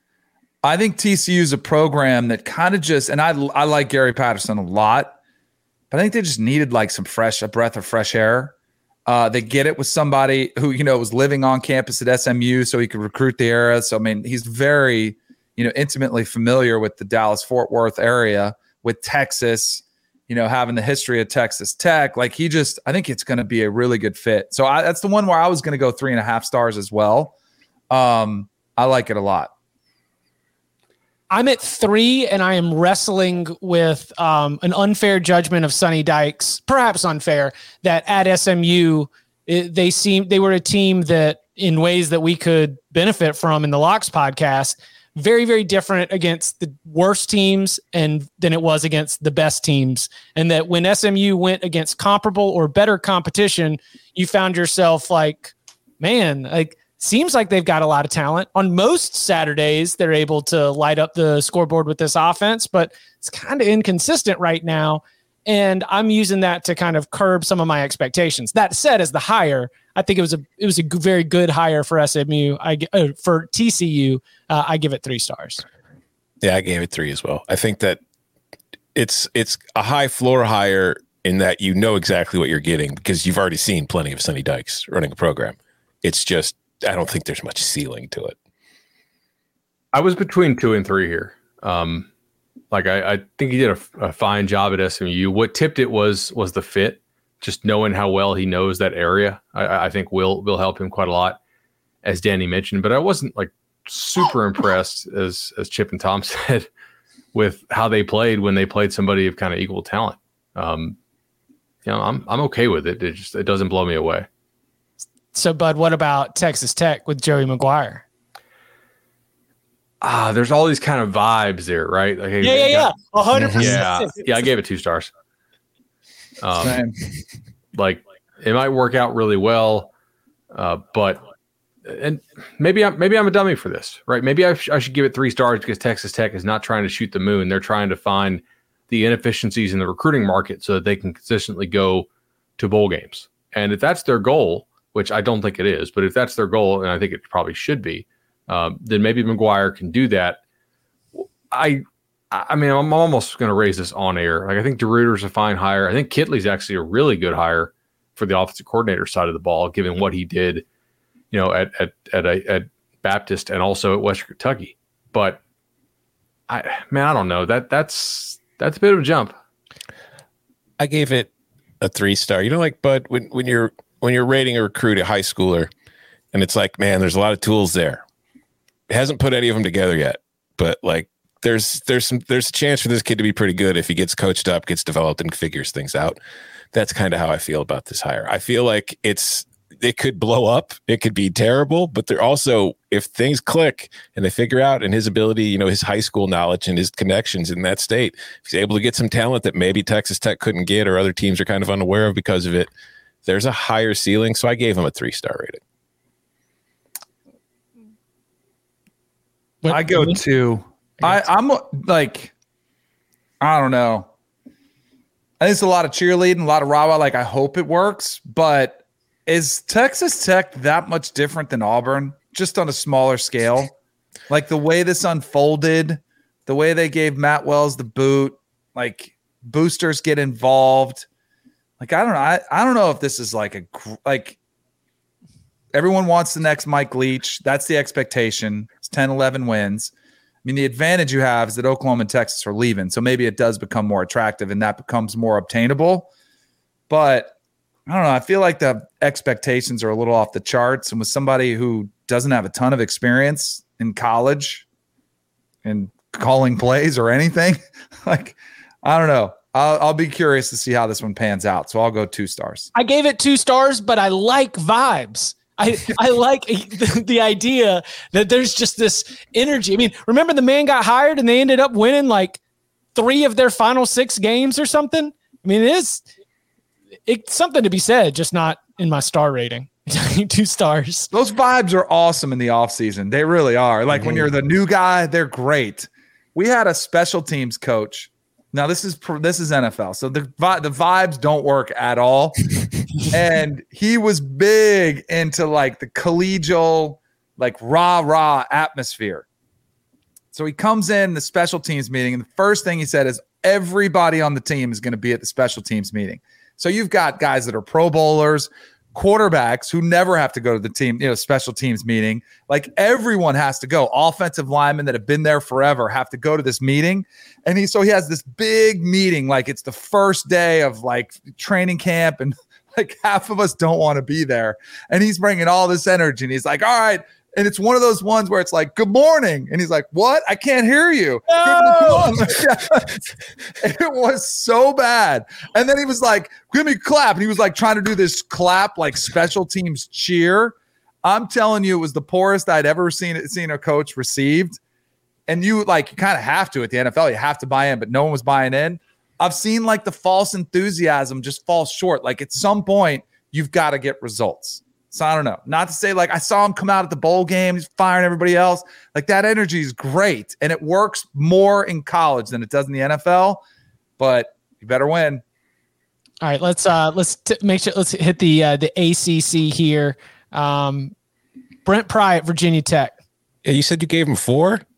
I think TCU is a program that kind of just, and I I like Gary Patterson a lot, but I think they just needed like some fresh, a breath of fresh air. Uh, they get it with somebody who you know was living on campus at SMU, so he could recruit the era. So I mean, he's very, you know, intimately familiar with the Dallas Fort Worth area, with Texas, you know, having the history of Texas Tech. Like he just, I think it's going to be a really good fit. So I, that's the one where I was going to go three and a half stars as well. Um, I like it a lot. I'm at three, and I am wrestling with um, an unfair judgment of Sonny Dykes, perhaps unfair, that at SMU it, they seem they were a team that, in ways that we could benefit from in the Locks podcast, very very different against the worst teams and than it was against the best teams, and that when SMU went against comparable or better competition, you found yourself like, man, like seems like they've got a lot of talent. On most Saturdays, they're able to light up the scoreboard with this offense, but it's kind of inconsistent right now. And I'm using that to kind of curb some of my expectations. That said, as the hire, I think it was a it was a very good hire for SMU. I uh, for TCU, uh, I give it three stars. Yeah, I gave it three as well. I think that it's it's a high floor hire in that you know exactly what you're getting because you've already seen plenty of Sonny Dykes running a program. It's just I don't think there's much ceiling to it. I was between two and three here. Um, like I, I think he did a, a fine job at SMU. What tipped it was was the fit, just knowing how well he knows that area. I, I think will will help him quite a lot, as Danny mentioned. But I wasn't like super impressed as as Chip and Tom said with how they played when they played somebody of kind of equal talent. Um, you know, I'm I'm okay with it. It just it doesn't blow me away. So, Bud, what about Texas Tech with Joey McGuire? Ah, there's all these kind of vibes there, right? Like, Yeah, yeah, yeah, a hundred percent. yeah. yeah. I gave it two stars. Um, like it might work out really well, uh, but and maybe I'm maybe I'm a dummy for this, right? Maybe I, sh- I should give it three stars because Texas Tech is not trying to shoot the moon; they're trying to find the inefficiencies in the recruiting market so that they can consistently go to bowl games. And if that's their goal, which I don't think it is, but if that's their goal, and I think it probably should be, um, then maybe McGuire can do that. I I mean, I'm almost going to raise this on air. Like, I think DeRuyter's a fine hire. I think Kittley's actually a really good hire for the offensive coordinator side of the ball, given what he did, you know, at at at, a, at Baptist and also at Western Kentucky. But I man, I don't know that that's that's a bit of a jump. I gave it a three star. You know, like but when when you're when you're rating a recruit, a high schooler, and it's like, man, there's a lot of tools there. It hasn't put any of them together yet, but like there's there's some there's a chance for this kid to be pretty good if he gets coached up, gets developed, and figures things out. That's kind of how I feel about this hire. I feel like it's it could blow up, it could be terrible, but they're also if things click and they figure out and his ability, you know, his high school knowledge and his connections in that state, if he's able to get some talent that maybe Texas Tech couldn't get or other teams are kind of unaware of because of it, there's a higher ceiling. So I gave him a three star rating. What- I go two. I, I'm like, I don't know. I think it's a lot of cheerleading, a lot of rah rah. Like, I hope it works, but is Texas Tech that much different than Auburn, just on a smaller scale? Like the way this unfolded, the way they gave Matt Wells the boot, like boosters get involved. Like I don't know. I, I don't know if this is like a like everyone wants the next Mike Leach. That's the expectation. It's 10, 11 wins. I mean, the advantage you have is that Oklahoma and Texas are leaving. So maybe it does become more attractive and that becomes more obtainable. But I don't know. I feel like the expectations are a little off the charts. And with somebody who doesn't have a ton of experience in college and calling plays or anything, like, I don't know. I'll, I'll, be curious to see how this one pans out. So I'll go two stars. I gave it two stars, but I like vibes. I, I like the, the, idea that there's just this energy. I mean, remember the man got hired and they ended up winning like three of their final six games or something. I mean, it is it's something to be said, just not in my star rating. Two stars. Those vibes are awesome in the offseason. They really are. Like mm-hmm. when you're the new guy, they're great. We had a special teams coach. Now this is this is NFL, so the the vibes don't work at all. and he was big into like the collegial, like rah rah atmosphere. So he comes in the special teams meeting, and the first thing he said is everybody on the team is going to be at the special teams meeting. So you've got guys that are pro bowlers, quarterbacks who never have to go to the team, you know, special teams meeting. Like everyone has to go. Offensive linemen that have been there forever have to go to this meeting. And he so he has this big meeting like it's the first day of like training camp and like half of us don't want to be there. And he's bringing all this energy and he's like, "All right, and it's one of those ones where it's like, good morning. And he's like, what? I can't hear you. No! it was so bad. And then he was like, give me a clap. And he was like trying to do this clap, like special teams cheer. I'm telling you, it was the poorest I'd ever seen seen a coach received. And you like you kind of have to at the NFL, you have to buy in, but no one was buying in. I've seen like the false enthusiasm just fall short. Like at some point, you've got to get results. So I don't know. Not to say like I saw him come out at the bowl game, he's firing everybody else. Like that energy is great and it works more in college than it does in the NFL, but you better win. All right, let's uh let's t- make sure let's hit the uh the ACC here. Um Brent Pry at Virginia Tech. Yeah, you said you gave him 4?